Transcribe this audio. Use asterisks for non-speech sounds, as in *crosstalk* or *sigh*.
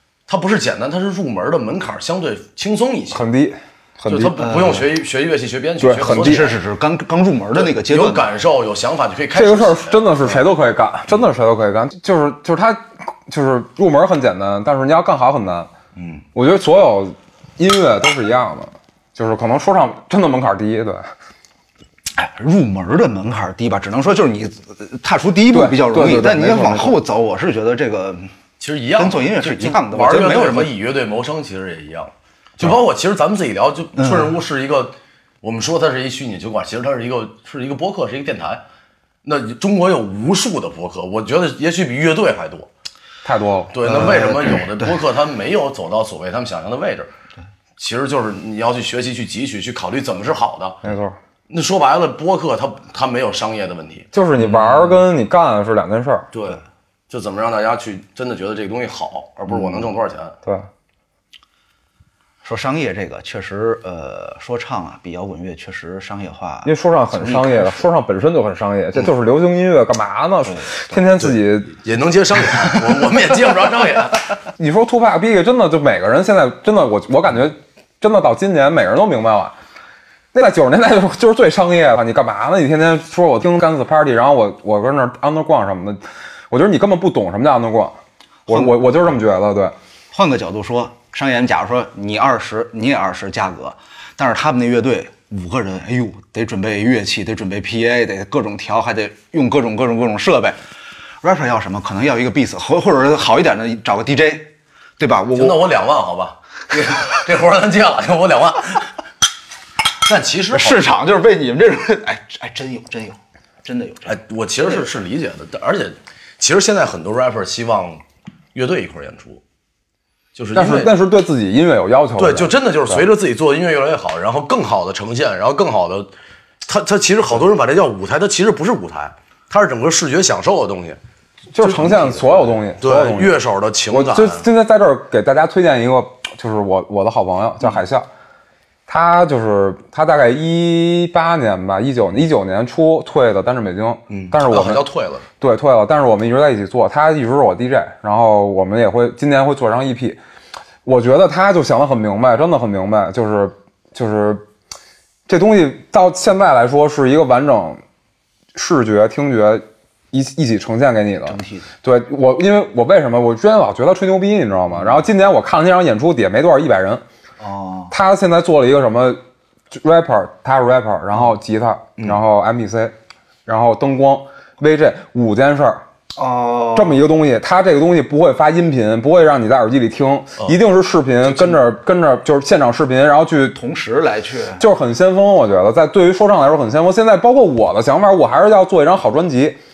它不是简单，它是入门的门槛儿相对轻松一些，很低，很就低嗯它。不不用学学乐器、学编曲，对学很所有低的是是是，刚刚入门的那个阶段有，感受、有想法，你可以开始这个事儿写真的是谁都可以干，真的是谁都可以干，就是就是他就是入门很简单，但是你要干好很难。嗯，我觉得所有音乐都是一样的，就是可能说唱真的门槛低，对哎，入门的门槛低吧，只能说就是你呃踏出第一步对比较容对易，对对但你没要错往没错后走，我是觉得这个其实一样的，跟做音乐是一样就的玩我觉乐得没队有为什什么么以乐队谋生，其实也一样。就包括其实咱们自己聊，就《嗯顺屋》是一个，我们说它是一虚拟酒馆，其实它是一个是一个播客，是一个电台。那中国有无数的播客，我觉得也许比乐队还多。太多了。对，呃那为什么有的播客它没有走到所谓他们想象的位置？其实就是你要去学习、去汲取、去考虑怎么是好的。没错，那说白了，播客它它没有商业的问题，就是你玩儿跟你干是两件事儿。对，就怎么让大家去真的觉得这个东西好，而不是我能挣多少钱。对，说商业这个确实，呃，说唱啊比摇滚乐确实商业化，因为说唱很商业 *laughs* 的，说唱本身就很商嗯业，这就是流行音乐，干嘛呢？天天自己也能接商演，我我们也接不着 *laughs* 商演。你说 Tupac Big 真的就每个人现在真的我我感觉真的到今年每个人都明白了，那在九十年代就是就是最商业的，你干嘛呢？你天天说我听 Guns Party，然后我我跟那儿 underground 什么的，我觉得你根本不懂什么叫 underground，我我我就是这么觉得，对，换个角度说，商演，假如说你二十，你也二十价格，但是他们那乐队五个人，哎呦，得准备乐器，得准备 PA，得各种调，还得用各种各种各种设备。rapper 要什么？可能要一个 beat，或或者好一点的，找个 DJ，对吧？我行那我我两万好吧，这这活儿咱接了，我两万。但其实好市，场就是被你们这种，哎哎，真有真有，真的有这哎，我其实是是理解的，但而且其实现在很多 rapper 希望乐队一块儿演出，就是但因是为但是对自己音乐有要求的对，人，就真的就是随着自己做的音乐越来越好，然后更好的呈现，然后更好的，他他其实好多人把这叫舞台，它其实不是舞台，它是整个视觉享受的东西，就是呈现所有东西，所有对东西。乐手的情我感。就今天在这儿给大家推荐一个，就是我我的好朋友叫海啸，他就是他大概一八年吧，一九一九年初退的单是北京，嗯，但是我好们像哦退了，对退了，但是我们一直在一起做，他一直是我 DJ，然后我们也会今年会做上 EP，我觉得他就想得很明白，真的很明白，就是就是这东西到现在来说是一个完整视觉、听觉一一起呈现给你的整体的。对我，因为我为什么我之前老觉得他吹牛逼，你知道吗？然后今年我看了那场演出，也没多少，一百人。个哦，他现在做了一个什么就 rapper，他是 rapper，然后吉他，然后 MPC，然后灯光、VJ 五件事儿。哦，这么一个东西，它这个东西不会发音频，不会让你在耳机里听，一定是视频，跟着跟着就是现场视频，然后去同时来去，就是很先锋，我觉得在对于说唱来说很先锋。现在包括我的想法，我还是要做一张好专辑，